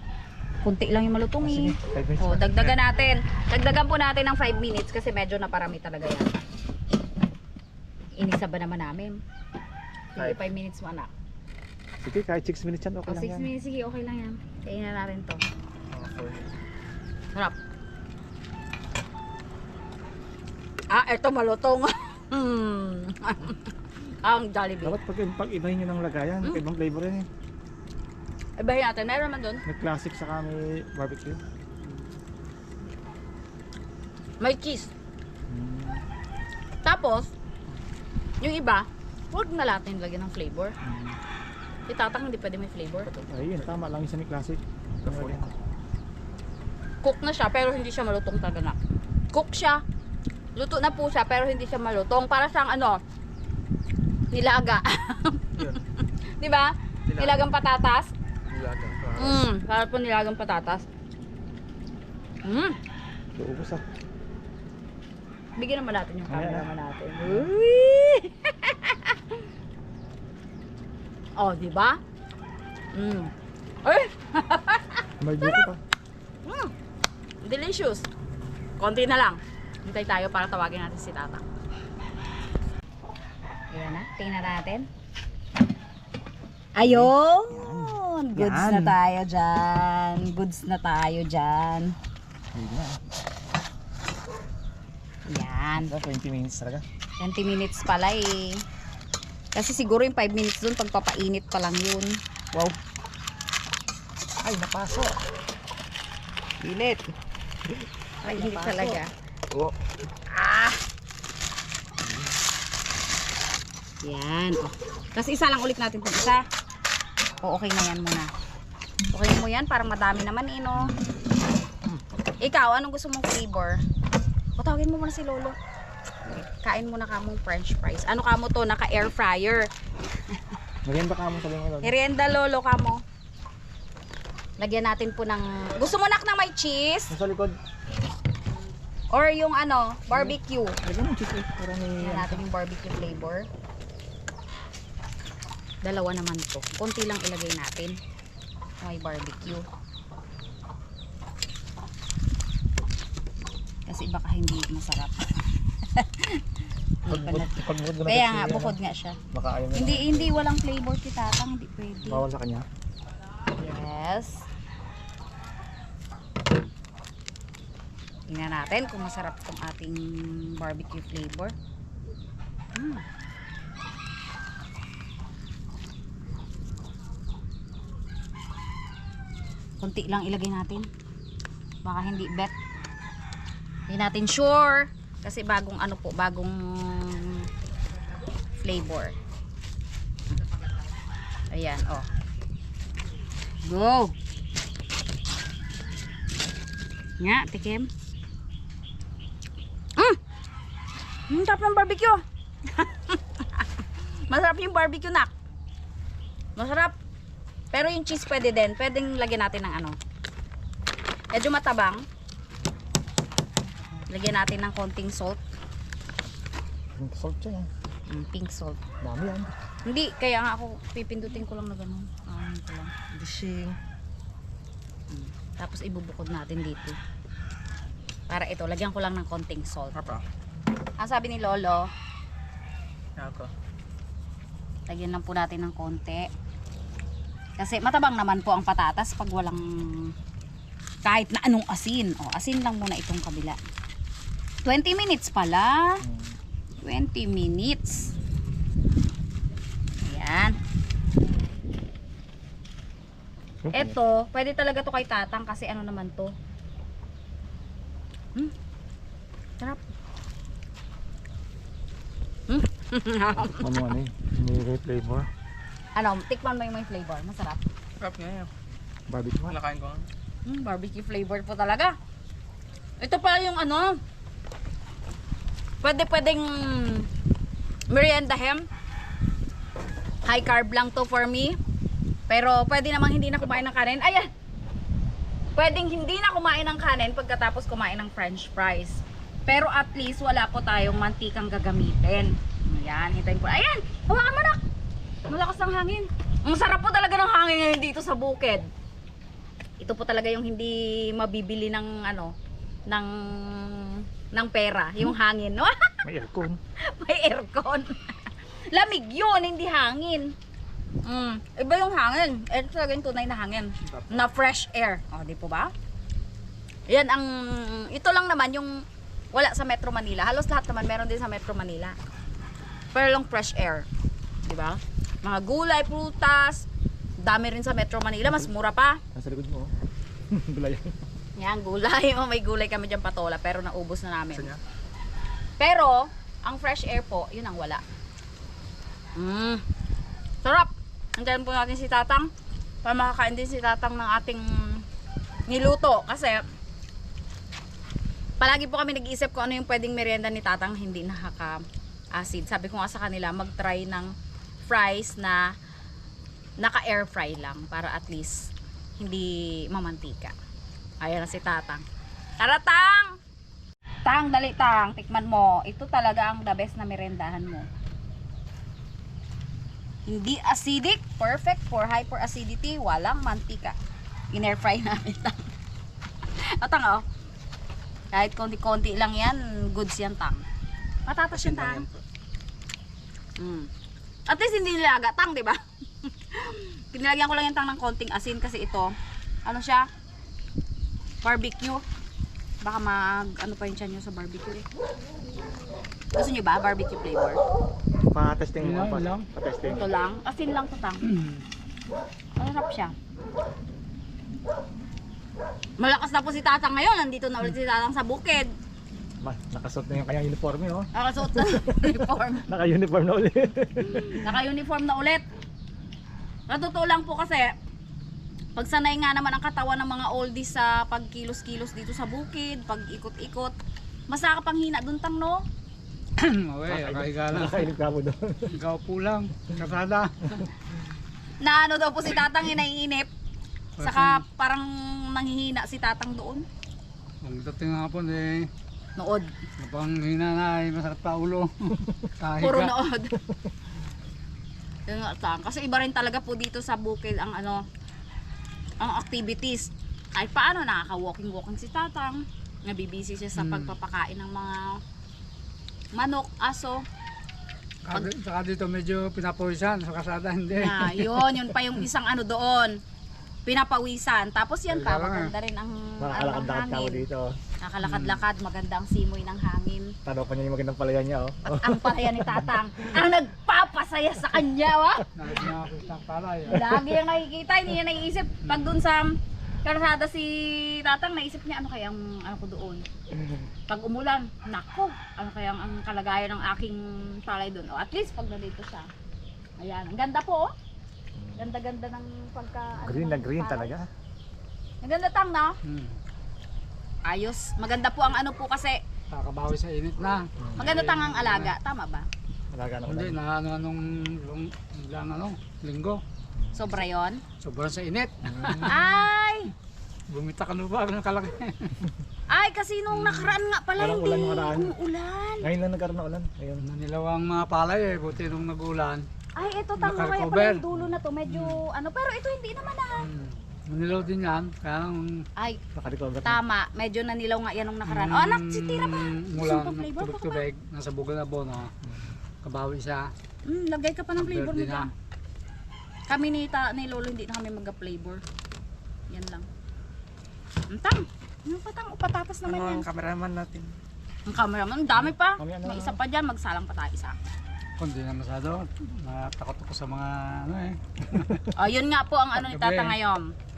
Kunti lang yung malutong Ah, eh. sige, 5 minutes Oh, dagdagan natin. Dagdagan po natin ng 5 minutes kasi medyo naparami talaga yan. Inisa ba naman namin? Sige, 5 minutes mo anak. Sige, kahit 6 minutes yan, okay O, lang 6 yan. minutes, sige, okay lang yan. Kainin na natin to. Sarap. Ah, eto malutong. hmm. Ang Jollibee. Dapat pag, pag ibahin nyo ng lagayan, Mm. ibang flavor yan eh. Ibahin natin. Meron man doon. May classic sa kami barbecue. May cheese. Mm. Tapos, yung iba, Huwag na natin lagyan ng flavor. Si tatang hindi pwede may flavor. Ayun, tama lang isa ni Classic. Cook na siya pero hindi siya malutong talaga na. Cook siya. Luto na po siya pero hindi siya malutong. Para siyang ano, nilaga. Di ba? Nilagang patatas. Nilaga. Mm, sarap po nilagang patatas. Mm. Luubos ah. Bigyan naman natin yung camera naman natin. Uy! oh, di ba? Mm. Ay, May pa. mm. Delicious. Konti na lang. Hintay tayo para tawagin natin si Tata. Ayan na, tingnan natin. Ayun! Goods Yan. na tayo dyan. Goods na tayo dyan. Yan. Ito, 20 minutes talaga. 20 minutes pala eh. Kasi siguro yung 5 minutes dun, pagpapainit pa lang yun. Wow. Ay, napasok. Pilit. Ay, hindi talaga. Oo. Ah! Yan. Oh. Tapos isa lang ulit natin itong isa. O, okay na yan muna. Okay mo yan, parang madami naman eh, no? Ikaw, anong gusto mong flavor? O, tawagin mo muna si Lolo. Kain muna ka mong french fries. Ano ka mo to? Naka air fryer. Maganda ka mo sa lingkod. Merienda Lolo ka mo. Lagyan natin po ng... Gusto mo nak na may cheese? Nasa likod. Or yung ano, barbecue? Lagyan mo cheese eh. Para may... Tingnan natin yung barbecue flavor. Dalawa naman to. Konti lang ilagay natin. May barbecue. Kasi baka hindi masarap. Pag, Hindi pa pag, na- pag bukod mo na Kaya kasi, nga, ano, bukod nga siya. Baka ayaw na. Hindi, hindi walang flavor si tatang. Hindi pwede. Bawal sa kanya. Yes. Tingnan natin kung masarap tong ating barbecue flavor. Mm. Kunti lang ilagay natin. Baka hindi bet. Hindi natin sure. Kasi bagong ano po, bagong flavor. Ayan, oh. Go! Nga, tikim. Mm! Ang sarap ng barbecue. Masarap yung barbecue nak. Masarap. Pero yung cheese pwede din. Pwedeng lagyan natin ng ano. Medyo matabang. Lagyan natin ng konting salt. Yung salt siya yan. Mm, pink salt. Dami yan. Hindi, kaya nga ako pipindutin ko lang na ganun. Ah, ko lang. Dishing. Tapos ibubukod natin dito. Para ito, lagyan ko lang ng konting salt. Papa. Ang sabi ni Lolo, Ako. lagyan lang po natin ng konti. Kasi matabang naman po ang patatas pag walang kahit na anong asin. O, asin lang muna itong kabila. 20 minutes pala. Hmm. 20 minutes. Ayan. Ito, pwede talaga to kay tatang kasi ano naman to. Hmm. Sarap. Hmm. Ano ano eh. May flavor. ano, tikman mo yung may flavor. Masarap. Sarap nga yan. Barbecue nga. Nakain ko. Mm, barbecue flavor po talaga. Ito pala yung ano. Pwede pwedeng merienda hem. High carb lang to for me. Pero pwede namang hindi na kumain ng kanin. Ayan. Pwedeng hindi na kumain ng kanin pagkatapos kumain ng french fries. Pero at least wala po tayong mantikang gagamitin. Ayan, hintayin ko. Ayan, hawakan mo na. Malakas ang hangin. Ang sarap po talaga ng hangin ngayon dito sa bukid ito po talaga yung hindi mabibili ng ano ng ng pera, yung hangin, no? May aircon. May aircon. Lamig yun, hindi hangin. Mm, iba yung hangin. Ito talaga yung tunay na hangin. Na fresh air. O, di po ba? Yan ang, ito lang naman yung wala sa Metro Manila. Halos lahat naman meron din sa Metro Manila. Pero lang fresh air. Di ba? Mga gulay, prutas, dami rin sa Metro Manila. Mas mura pa. Nasa likod mo. oh. Gulayan. Yan, gulay. Oh, may gulay kami dyan patola, pero naubos na namin. Pero, ang fresh air po, yun ang wala. Mm. Sarap. Andiyan po natin si Tatang. Para makakain din si Tatang ng ating niluto. Kasi, palagi po kami nag-iisip kung ano yung pwedeng merienda ni Tatang hindi nakaka-acid. Sabi ko nga sa kanila, mag-try ng fries na naka-air fry lang para at least hindi mamantika. Ayan na si Tatang. Tara, Tang! Tang, dali, Tang. Tikman mo. Ito talaga ang the best na merendahan mo. Hindi acidic, perfect for hyperacidity, walang mantika. In-air fry namin tang. O tang oh. Kahit konti-konti lang yan, goods yan tang. Matatas yan tang. Mm. At least hindi nilaga tang, di ba? Kinilagyan ko lang yung tang ng konting asin kasi ito, ano siya? Barbecue. Baka mag, ano pa yung tiyan nyo sa barbecue eh. Gusto nyo ba? Barbecue flavor? Pa-testing mo pa. ilang? Pa-testing. Ito lang. Asin lang to tang. Masarap siya. Malakas na po si Tatang ngayon. Nandito na ulit si Tatang sa bukid. Ma, nakasuot na yung kanyang uniform eh, oh. Nakasuot na uniform. Naka-uniform na ulit. Naka-uniform na ulit. Sa totoo lang po kasi, pag sanay nga naman ang katawan ng mga oldies sa pagkilos-kilos dito sa bukid, pag ikot-ikot, mas nakakapanghina dun tang no? Okay, kakahiga lang. Nakainip ka mo doon. Ikaw po lang. Kasada. Na ano daw po si Tatang yung naiinip. Saka parang nanghihina si Tatang doon. Ang dating po eh, Nood. napang hina na ay masakit pa ulo. Puro nood. Yun nga, Tang. Kasi iba rin talaga po dito sa bukid ang ano, ang activities. Kahit paano nakaka-walking-walking si Tatang. Nabibisi siya sa Hmm. pagpapakain ng mga manok, aso. Saka, saka dito medyo pinapawisan sa kasada hindi. Na, yun, yun pa yung isang ano doon. Pinapawisan. Tapos yan pa, maganda rin ang, ano, ng Nakakalakad-lakad ka mo hangin. dito. oh. Nakalakad-lakad, maganda ang simoy ng hangin. Tanaw pa niya yung magandang palayan niya, oh. At ang palaya ni Tatang, ang nagpapasaya sa kanya, wa? Ah. Lagi yung nakikita, hindi niya naiisip. Pag dun sa karsada si Tatang, naisip niya, ano kaya ang ano ko doon? Pag umulan, nako, ano kaya ang, ang kalagayan ng aking palay doon? O at least pag nandito siya. Ayan, ang ganda po, oh. Ganda-ganda ng pagka... ano, Green na green palay. talaga. Ang ganda tang, no? Hmm. Ayos. Maganda po ang ano po kasi, Kakabawi sa init na. maganda tang ang alaga. Tama ba? Alaga na Hindi, na ano anong lung, ilang ano, linggo. Sobra yon. Sobrang sa init. Ay! Bumita ka na ba ng kalaki? Ay, kasi nung nakaraan nga pala Walang hindi ulan nakaraan. umuulan. Ngayon lang nagkaroon ng ulan. Ayun. Nanilaw ang mga palay eh, buti nung nagulan. Ay, ito tama kaya pala yung dulo na to. Medyo ano, pero ito hindi naman ah. Hmm. Nanilaw din yan, kaya nang Ay, Naka-recover tama. Medyo nanilaw nga yan nung nakaraan. Oh, anak, si Tira ba? Gusto Mulan, mo pa flavor? Baka ba? tubig-tubig, nasa buga na bono. Kabawi siya. Mm, lagay ka pa ng flavor Verde nito. na. Kami ni, ta, ni Lolo hindi na kami mag-flavor. Yan lang. Antang. Ano pa tang? Naman Ano yan. ang cameraman natin? Ang cameraman, ang dami pa. Kami ano- May isa pa dyan, magsalang pa tayo isa. Kundi na masyado. Natakot ako sa mga ano eh. Oh, yun nga po ang ano ni Paggabi. Tata ngayon.